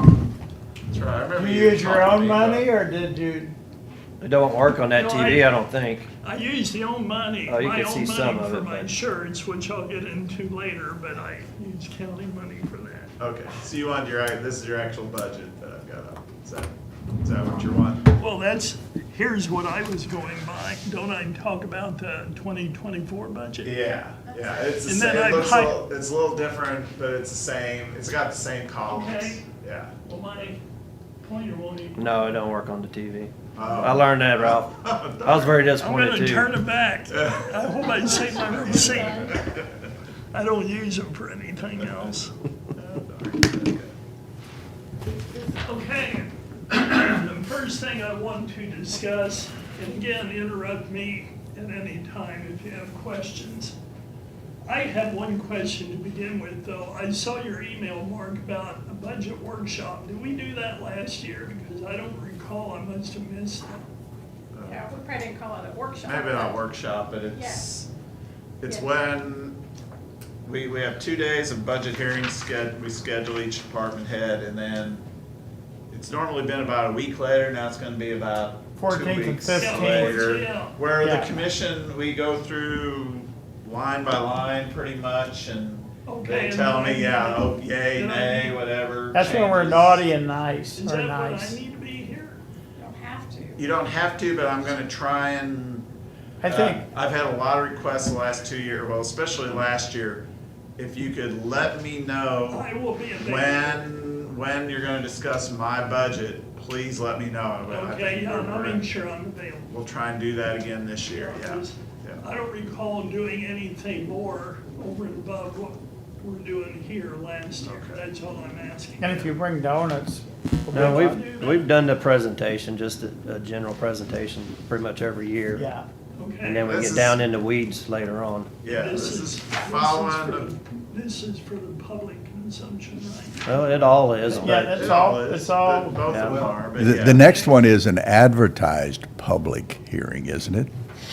That's right, I remember You you use your talking own to me about- money or did you? It don't work on that No, TV, I- I don't think. I use the own money, Oh, you my can see own some money of for it, my but- insurance, which I'll get into later, but I use county money for that. Okay, so you want your, act- this is your actual budget that I've got up. Is that, is that what you're wanting? Well, that's, here's what I was going by. Don't I talk about the twenty twenty-four budget? Yeah, yeah, it's the And same, then I it looks a hi- little, it's a little different, but it's the same, it's got the same columns. Okay. Yeah. Well, my pointer won't even. No, it don't work on the TV. Oh. I learned that, Ralph. I was very I'm disappointed gonna too. turn it back. I hope I save my receipt. I don't use them for anything else. Okay, the first thing I want to discuss, and again, interrupt me at any time if you have questions. I have one question to begin with, though. I saw your email, Mark, about a budget workshop. Did we do that last year? Because I don't recall, I must have missed it. Yeah, we probably didn't call it a workshop. Maybe not but- workshop, but it's, it's Yeah. when we, we have two days of budget hearings sched, we schedule each department head and then it's normally been about a week later, now it's gonna be about two 14th and weeks 15th. later. Yeah. Where the Yeah. commission, we go through line by line pretty much and Okay, they and tell then I- me, yeah, oh, yay, then I- nay, whatever. That's when we're changes. naughty and nice, Is or that when I nice. need to be here? You don't have to. You don't have to, but I'm gonna try and I Uh, think, I've had a lot of requests the last two years, well, especially last year. If you could let me know I will be available. when, when you're gonna discuss my budget, please let me know. I will- I Okay, think yeah, we're- I'll we're- make sure I'm available. We'll try and do that again this year, yeah. yeah. I don't recall doing anything more over and above what we're doing here last year. Okay. That's all I'm asking. and if you bring donuts. we'll No, be we've, we've done the presentation, just a, a general presentation, pretty much every fine. year. Yeah, And then Okay. we This get is- down into weeds later on. Yeah, this is following for the, the- This is for the public consumption, right? Well, it all is, Yeah, but that's it all- all is, it's all- but both of them are, but The, yeah. the next one is an advertised public hearing, isn't it?